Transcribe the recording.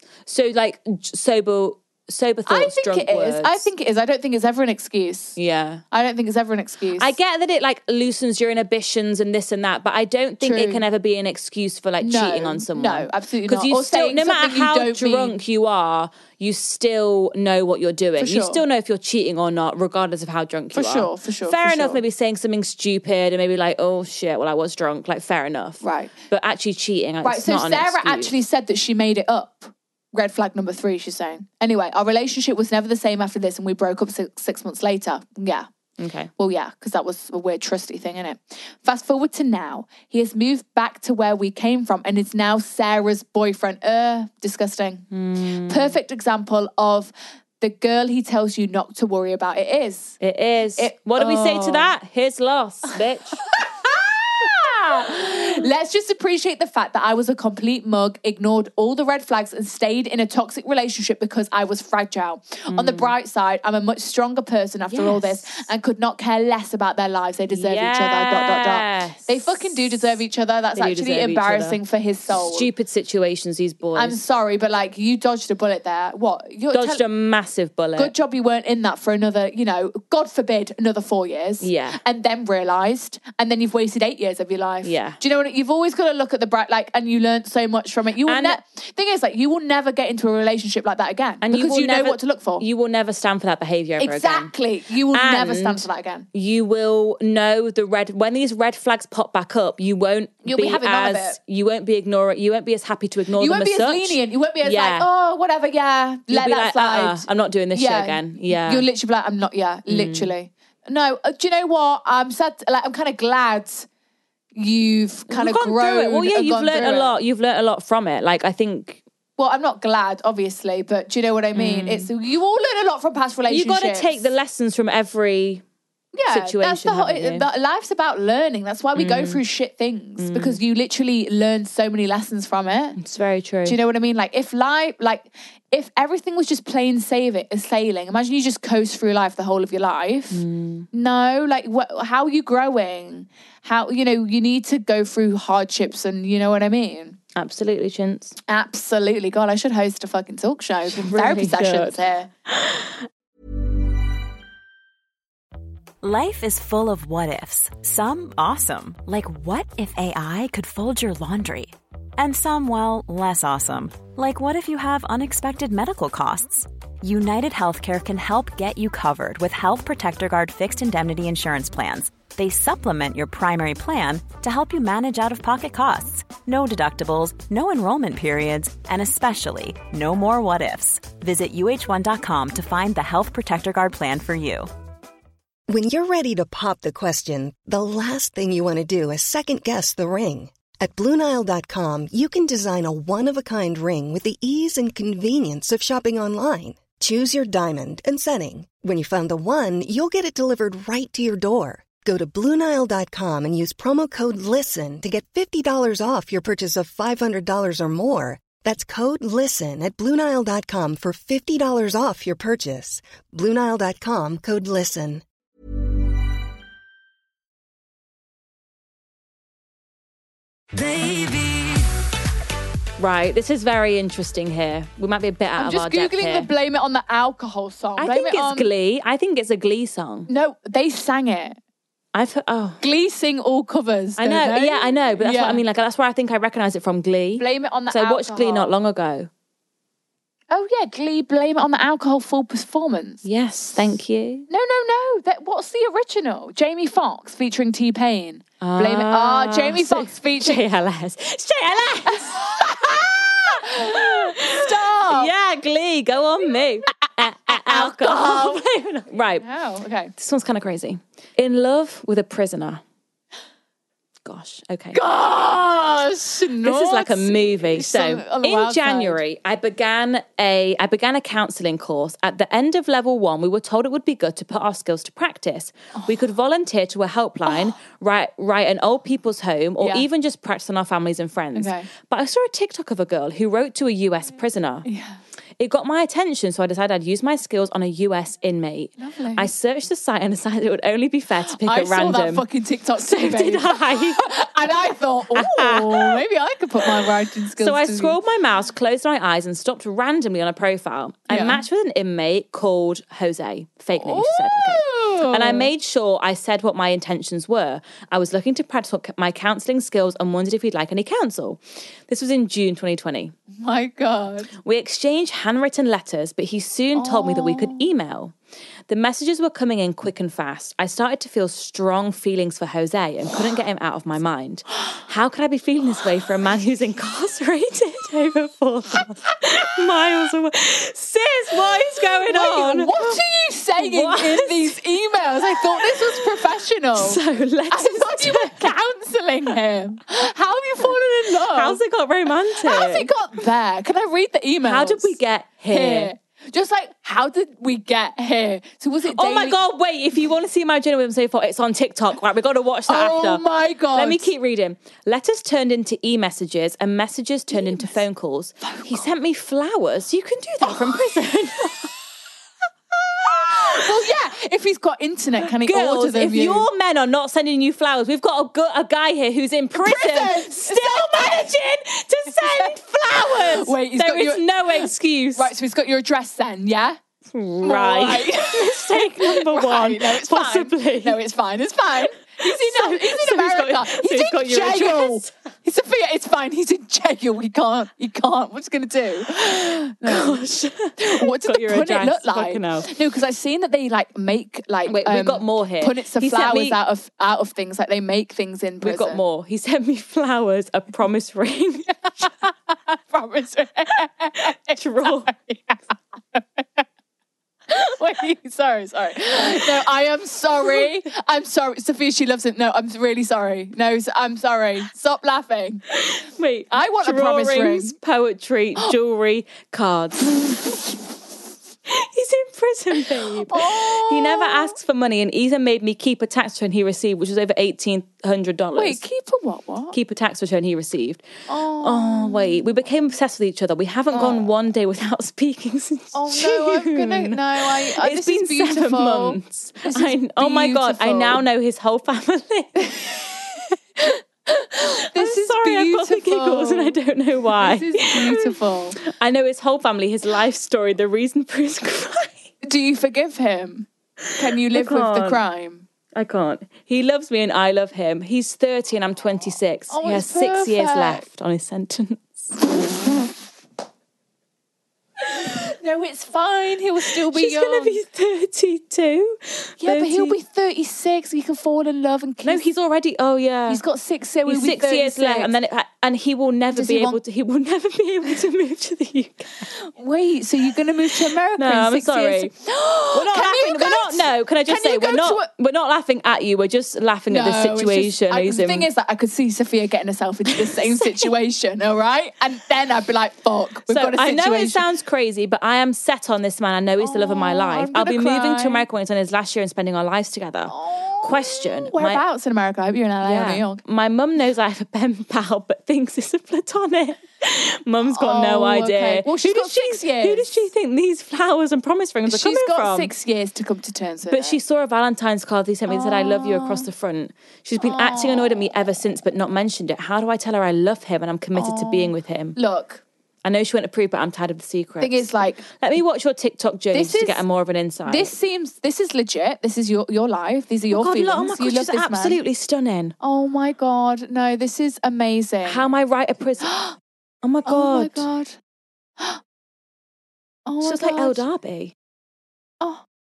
So like j- sober, sober thoughts. I think drunk it is. I words. think it is. I don't think it's ever an excuse. Yeah. I don't think it's ever an excuse. I get that it like loosens your inhibitions and this and that, but I don't think it True. can ever be an excuse for like No, cheating on someone. no, absolutely Because not. you Or still, saying no matter something you how don't mean. drunk you are, you still know what you're doing. For You sure. still know if you're cheating or not, regardless of how drunk you For are. sure, for sure, Fair for enough. sure. Maybe saying something stupid and maybe like, oh shit, well I was drunk. Like fair enough. Right. But actually cheating. Like, right. it's So not an Sarah excuse. actually said that she made it up. Red flag number three. She's saying. Anyway, our relationship was never the same after this, and we broke up six, six months later. Yeah. Okay. Well, yeah, because that was a weird trusty thing, innit? Fast forward to now, he has moved back to where we came from and is now Sarah's boyfriend. Uh, disgusting. Perfect example of the girl he tells you not to worry about. It is. It is. It- what do we say to oh. that? His loss, bitch. Let's just appreciate the fact that I was a complete mug, ignored all the red flags, and stayed in a toxic relationship because I was fragile. On the bright side, I'm a much stronger person after all this Mm. Yes. and could not care less about their lives. They deserve each other. Dot, dot, dot. They Yes. fucking do deserve each other. That's They do actually deserve each embarrassing other. for his soul. Stupid situations these boys. I'm sorry, but like you dodged a bullet there. What? You're dodged tell- a massive bullet. Good job you weren't in that for another, you know, God forbid, another four years. Yeah. And then realised. And then you've wasted eight years of your life. Yeah. Do you know what? it. You've always got to look at the bright, like, and you learn so much from it. You will And- ne- thing is, like, you will never get into a relationship like that again And because will you, know never- what to look for. You will never stand for that behavior ever again. exactly. You will never And stand for that again. you will know the red when these red flags pop back up you won't You'll be having as none of it. you won't be ignoring you won't be as happy to ignore You them won't be as such. lenient. You won't be as Yeah. like, oh, whatever, yeah, You'll let be that like, slide. uh-uh, i'm not doing this shit again yeah Mm. You're literally like, I'm not, yeah, literally. No, uh, do you know what? I'm sad, like, I'm kind of glad you've kind You've gone of through grown. it. well yeah and you've gone learned through a it. lot you've learned a lot from it like i think Well, I'm not glad, obviously, but do you know what I mean? It's you all learn a lot from past Mm. you relationships. got to take the lessons from every yeah, That's situation, the whole. haven't you? Mm. that- life's about learning. That's why we go through shit things because you literally learn so many lessons from it. it's very true Do you know what I mean? Like if life, like if everything was just plain sailing, sailing. Imagine you just coast through life the whole of your life. Mm. No, like wh- how are you growing? How you know you need to go through hardships, and you know what I mean. absolutely chintz Absolutely, God, I should host a fucking talk show, therapy really sessions should. here. Life is full of what ifs. Some awesome, like what if AI could fold your laundry? And some, well, less awesome, like what if you have unexpected medical costs? United Healthcare can help get you covered with Health Protector Guard fixed indemnity insurance plans. They supplement your primary plan to help you manage out of pocket costs. No deductibles, no enrollment periods, and especially no more what ifs. Visit uh1.com to find the Health Protector Guard plan for you. When you're ready to pop the question, the last thing you want to do is second guess the ring. At Bluenile.com, you can design a one of a kind ring with the ease and convenience of shopping online. Choose your diamond and setting. When you find the one, you'll get it delivered right to your door. Go to Bluenile.com and use promo code LISTEN to get $50 off your purchase of $500 or more. That's code LISTEN at Bluenile.com for $50 off your purchase. Bluenile.com code LISTEN. Baby, right this is very interesting here we might be a bit out I'm of just our depth googling here. the blame it on the alcohol song. i Blame think it it's on- glee i think it's a glee song No, they sang it. i've heard, oh Glee sing all covers. I don't know, they? yeah, I know, but that's what Yeah. I mean. Like that's where I think I recognise it from Glee. Blame it on the So I watched Glee alcohol. not long ago. Oh yeah, Glee blame it on the alcohol full performance. Yes, thank you. No, no, no. That what's the original? Jamie Foxx featuring T Pain. Blame it. Ah, Jamie so- Foxx featuring. JLS. It's JLS. Stop. yeah, Glee. Go on me. A- a- Alcohol. right. Oh, okay. This one's kind of crazy. In love with a prisoner. Gosh. Okay. Gosh, This is like a nuts. movie. Some- So on the in wild side. January, I began a I began a counselling course. At the end of level one, we were told it would be good to put our skills to practice. We could volunteer to a helpline, write write an old people's home, or Oh. Yeah. even just practice on our families and friends. Okay. But I saw a TikTok of a girl who wrote to a US prisoner. It got my attention, so I decided I'd use my skills on a US inmate. Lovely. I searched the site and decided it would only be fair to pick I at saw random. that fucking TikTok so Did I? and I thought, oh, maybe I could put my writing skills. So I to- scrolled my mouse, closed my eyes, and stopped randomly on a profile. I Yeah. matched with an inmate called Jose. Fake name, she said. Ooh. Okay. Oh. And I made sure I said what my intentions were. I was looking to practice what my counselling skills and wondered if he'd like any counsel. This was in June 2020. My God. We exchanged handwritten letters, but he soon told me that we could Oh. email. The messages were coming in quick and fast. I started to feel strong feelings for Jose and couldn't get him out of my mind. How could I be feeling this way for a man who's incarcerated over 4,000 miles away? Sis, what is going on? Wait, what are you saying in What? these emails? I thought this was professional. So let's. I thought you were counselling him. How have you fallen in love? How's it got romantic? How's it got there? Can I read the emails? How did we get here? Just like, how did we get here? So was it? Oh my daily- god, wait, if you want to see my journey with him so far, it's on TikTok. Right, we gotta watch that Oh after. my God. Let me keep reading. Letters turned into e messages and messages turned into phone calls. He sent me flowers. You can do that from prison. Well, yeah. If he's got internet, can he order Girls, them? if your men are not sending you flowers, we've got a, gu- a guy here who's in prison, Prison! still managing to send flowers. Wait, he's There got is your- no excuse. right, so he's got your address then, yeah. Right. Mistake number Right, one. No, it's possibly. Fine. No, it's fine. It's fine. He's in, So- he's in so he's got- America. so He's, he's in got your jail. address. it's a fear. It's fine. He's in jail. He can't. He can't. What's he gonna do? Gosh. What did Got the your punnet address, look like? fucking No, hell. because I've seen that they like make like um, Wait, we've got more here. Punnets of He sent flowers me- out of out of things. Like they make things in We've prison. got more. He sent me flowers, a promise ring, promise. drawer. Wait, sorry, sorry. No, I am sorry. I'm sorry, Sophia. She loves it. No, I'm really sorry. No, s- I'm sorry. Stop laughing. Wait, I want a promise ring. drawings, poetry, jewelry, cards. he's in prison, babe. He Oh. never asks for money, and Isa made me keep a tax return he received, which was over eighteen hundred dollars. Wait, keep a what? What? keep a tax return he received. Oh, wait, we became obsessed with each other. We haven't gone one day without speaking since Oh no, I'm gonna June. no. I, I It's this is been seven beautiful. months. This is I, oh my god, I now beautiful. know his whole family. This is Sorry, I've got beautiful. the giggles and I don't know why. This is beautiful. I know his whole family, his life story, the reason for his crime. Do you forgive him? Can you live with the can't. crime? I can't. He loves me and I love him. He's 30 and I'm 26. Oh, he has it's six years perfect. left on his sentence. No, it's fine. He will still be She's young. going to be 32. yeah, but he'll 30. be 36. He can fall in love and kiss. No, he's already. Oh, yeah. he's got six. So He's he'll be six years 36. left, and then it, and he will never Does be he able want- to. He will never be able to move to the UK. wait. So you're going to move to America? No, in I'm six sorry. Years? we're not laughing. We're not. No, can I just say we're not? We're not laughing at you. We're just laughing at the situation. I, he's the in. thing is that I could see Sophia getting herself into the same situation, all right? And then I'd be like, fuck, we've so got a I situation. know it sounds crazy, but I am set on this man. I know he's the love of my life. I'm I'll gonna be moving cry. to America when it's on his last year and spending our lives together. Question. My, Whereabouts in America? I hope you're in LA or New yeah. York. My mum knows I have a pen pal, but thinks it's a platonic. Mum's got Oh, no idea. okay. Well, she's who got does she, six Who does she years. think these flowers and promise rings are She's coming got from? six years to come to terms with But it. she saw a Valentine's card that he sent me that said, I love you across the front. She's been acting annoyed at me ever since, but not mentioned it. How do I tell her I love him and I'm committed to being with him? Look, I know she won't approve, but I'm tired of the secret. Oh. thing is, like, Let me watch your TikTok journey This just to is- get a more of an insight. this seems, this is legit. This is your, your life. These are your oh God, feelings. look, oh my you God, love she's this man. absolutely stunning. Oh my God. No, this is amazing. How am I right at prison? oh my God. Oh my God. Oh my She's like God. El Darby. Oh.